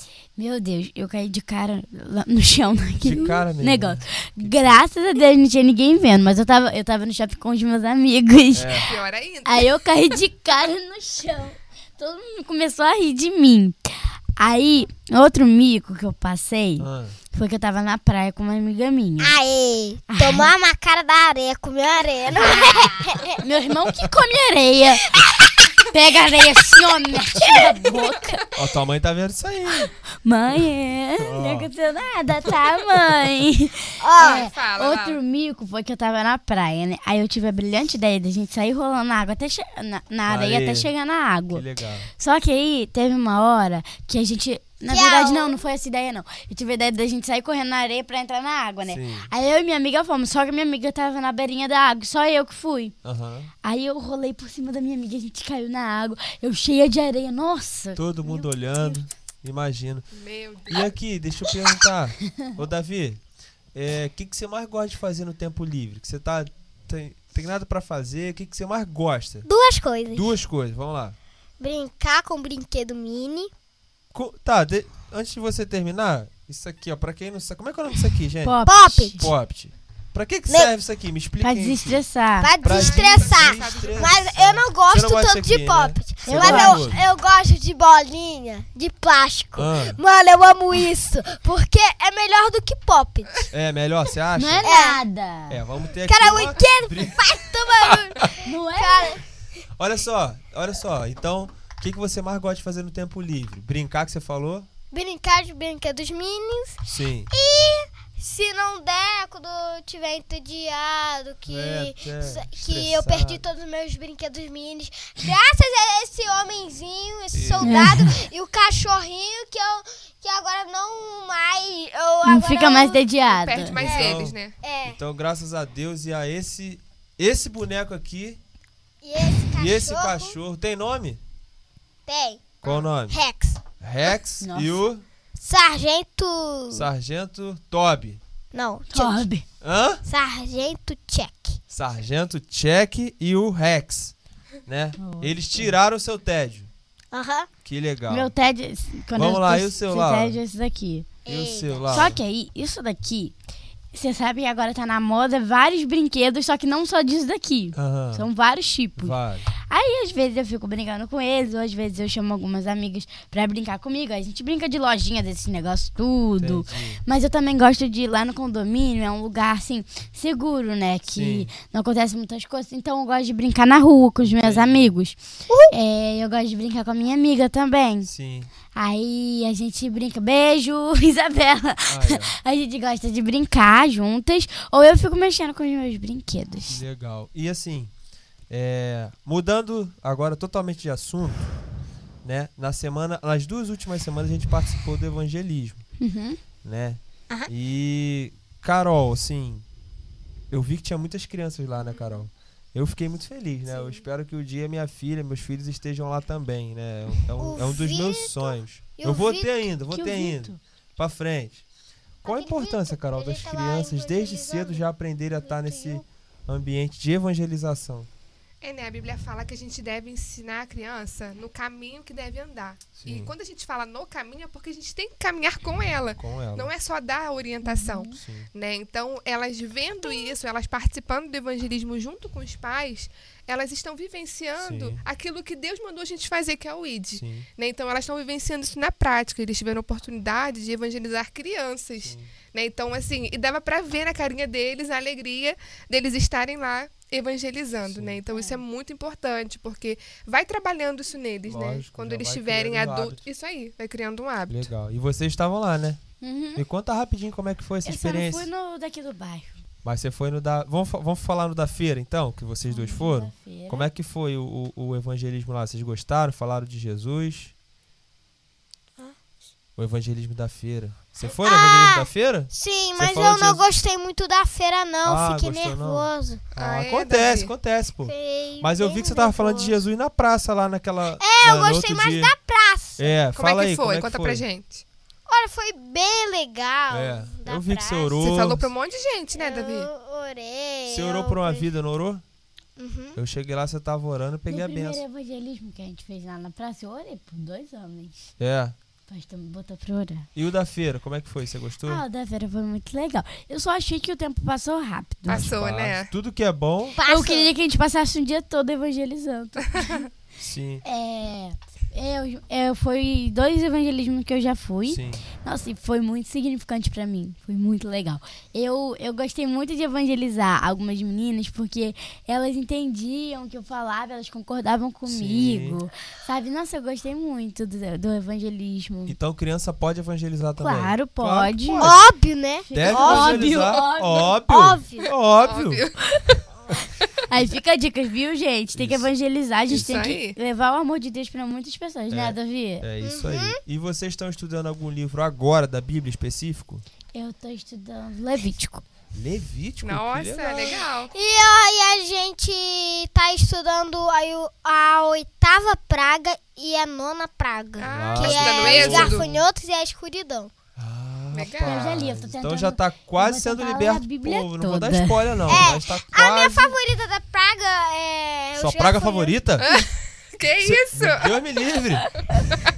meu Deus, eu caí de cara lá no chão naquele De cara mesmo. negócio. Graças a Deus não tinha ninguém vendo, mas eu tava, eu tava no shopping com os meus amigos. É. Pior ainda. Aí eu caí de cara no chão. Todo mundo começou a rir de mim. Aí, outro mico que eu passei Ah. foi que eu tava na praia com uma amiga minha. Aê, tomou a macada da areia, comeu areia. Não é? Meu irmão que come areia. Pega a areia assim, ó, mete na boca. Ó, tua mãe tá vendo isso aí. Ah. Mãe, é, não aconteceu nada, tá, mãe? Ó, É, fala, outro Laura. mico foi que eu tava na praia, né? Aí eu tive a brilhante ideia da gente sair rolando na água até che- na, na areia Areia. até chegar na Que água. legal. Só que aí teve uma hora que a gente. Na Tchau. verdade, não, não foi essa ideia, não. Eu tive a ideia da gente sair correndo na areia pra entrar na água, né? Sim. Aí eu e minha amiga fomos, só que minha amiga tava na beirinha da água, só eu que fui. Aham. Aí eu rolei por cima da minha amiga, a gente caiu na água, eu cheia de areia, nossa! Todo mundo olhando. Imagino. Meu Deus. E aqui, deixa eu perguntar. Ô, Davi, o que, que você mais gosta de fazer no tempo livre? Que você tá. Tem, tem nada pra fazer? O que, que você mais gosta? duas coisas. Duas coisas, vamos lá. Brincar com um brinquedo mini. Co- tá, de- antes de você terminar, isso aqui, ó, pra quem não sabe. Como é que é o nome disso aqui, gente? Pop, Pop, Popt. Pra que, que Ne- serve isso aqui? Me explica pra aí. desestressar. pra Pra desestressar. desestressar. Mas eu não Você gosto não gosta tanto disso de aqui, né? pop. Você Mas gosta? eu, eu gosto de bolinha, de plástico. Ah, Mano, eu amo isso. Porque é melhor do que pop. é melhor, você acha? Não é, É. nada! É, vamos ter aqui. Cara, uma eu entendo. briga. Vai tomar. Não é Cara, Olha só, olha só. Então, o que, que você mais gosta de fazer no tempo livre? Brincar que você falou? brincar de brinquedos minis. Sim. E se não der, é quando eu tiver entediado, que, É, tá que eu estressado. perdi todos os meus brinquedos minis, graças a esse homenzinho, É. esse soldado e o cachorrinho que eu que agora não mais. Eu, Não agora fica mais eu- dediada. Perde mais Então- eles, né? É, Então, graças a Deus e a esse esse boneco aqui e esse cachorro. e esse cachorro tem nome? Tem. Qual o nome? Rex. Rex Nossa. e o Sargento. Sargento Toby. Não, Chuck. Sobe. Hã? Sargento Check. Sargento Check e o Rex, né? Eles tiraram o seu tédio. Aham. Que legal. Meu TED. Quando Vamos eu lá, tô- e o seu, seu Laura? TED é esse daqui. E o seu lá? Só que aí, isso daqui, você sabe que agora tá na moda vários brinquedos, só que não só disso daqui. Aham. São vários tipos. Vai. Aí, às vezes, eu fico brincando com eles, ou às vezes eu chamo algumas amigas pra brincar comigo. Aí a gente brinca de lojinha desses negócios tudo. Entendi. Mas eu também gosto de ir lá no condomínio, é um lugar, assim, seguro, né? Que Sim. não acontece muitas coisas. Então eu gosto de brincar na rua com os meus amigos. É, eu gosto de brincar com a minha amiga também. Sim. Aí a gente brinca, beijo, Isabela. Ah, A gente gosta de brincar juntas, ou eu fico mexendo com os meus brinquedos. Legal. E assim, é, mudando agora totalmente de assunto, né? Na semana, nas duas últimas semanas a gente participou do evangelismo, Uhum. né? Aham. E Carol, assim, eu vi que tinha muitas crianças lá, né, Carol? Eu fiquei muito feliz, né? Eu espero que o dia minha filha, meus filhos estejam lá também, né? É um, O é um dos meus Vitor- sonhos. e Eu o vou ter Vitor- ainda, vou Que o ter ainda. Vitor. Pra frente. Qual a Aquele importância, Vitor, Carol, ele das tá lá crianças desde cedo evangelizando. já aprenderem a estar Vitor nesse Hugo. ambiente de evangelização? É, né? A Bíblia fala que a gente deve ensinar a criança no caminho que deve andar. Sim. E quando a gente fala no caminho, é porque a gente tem que caminhar com ela. Com ela. Não é só dar a orientação. Sim. né? Então, elas vendo isso, elas participando do evangelismo junto com os pais, elas estão vivenciando Sim. aquilo que Deus mandou a gente fazer, que é o ID. Sim. Né? Então, elas estão vivenciando isso na prática. Eles tiveram a oportunidade de evangelizar crianças. Né? Então, assim, e dava pra ver na carinha deles a alegria deles estarem lá evangelizando, né? Então isso é muito importante, porque vai trabalhando isso neles, né? Lógico, Quando já eles vai estiverem criando um adultos, hábito. isso aí, vai criando um hábito. Legal. E vocês estavam lá, né? Uhum. Me conta rapidinho como é que foi essa Eu só não experiência. fui no daqui do bairro. Mas você foi no da. Vamos, fa- vamos falar no da feira, então, que vocês dois foram? Como é que foi o, o- o evangelismo lá? Vocês gostaram? Falaram de Jesus? O evangelismo da feira. Você foi no evangelismo da feira? Sim, Você mas falou eu não de- gostei muito da feira, não. Ah, Fiquei gostou não? nervoso. Ah, Ah, é, acontece, Davi? acontece, pô. Fiquei Mas eu bem vi que você tava falando de nervoso. Jesus na praça, lá naquela. É, eu gostei mais da praça. É, Como fala é que aí, foi? como é que Conta foi? pra gente. Olha, foi bem legal. É, da eu vi que você praça. orou. Você Pô, falou pra um monte de gente, né, Davi? Eu orei. Você orou eu por uma fui- vida, não orou? Uhum. Eu cheguei lá, você tava orando, eu peguei no a primeiro benção. evangelismo que a gente fez lá na praça, eu orei por dois homens. É. O pastor me botou pra orar. E o da feira, como é que foi? Você gostou? Ah, o da feira foi muito legal. Eu só achei que o tempo passou rápido. Mas Passou, Fácil. né? Tudo que é bom, Eu Passou. queria que a gente passasse um dia todo evangelizando. sim. é. Eu, eu, foi dois evangelismos que eu já fui. Sim. Nossa, e foi muito significante pra mim. Foi muito legal. Eu, eu gostei muito de evangelizar algumas meninas porque elas entendiam o que eu falava, elas concordavam comigo. Sabe? Nossa, eu gostei muito do, do evangelismo. Então criança pode evangelizar também. Claro, pode. um- Óbvio, né? Deve Óbvio, evangelizar. óbvio. Óbvio. Óbvio. Aí fica a dica, viu, gente? Tem que Isso. evangelizar, a gente Isso tem aí. que levar o amor de Deus pra muitas pessoas, É. né, Davi? É isso aí. E vocês estão estudando algum livro agora da Bíblia específico? Eu tô estudando Levítico. Levítico? que Nossa, legal. legal. E aí a gente tá estudando aí o- a oitava praga e a nona praga. Ah, Que que tá estudando é os Êxodo? gafanhotos e a escuridão. Ah, Legal. rapaz. é Eu já li, eu tô Então tentando- já tá quase eu vou sendo tentar ler liberto a do Bíblia povo. Não vou dar toda. spoiler, não. É, mas tá A minha quase. favorita da praga é. os Sua praga gafanhotos. favorita? Que isso? Deus me livre.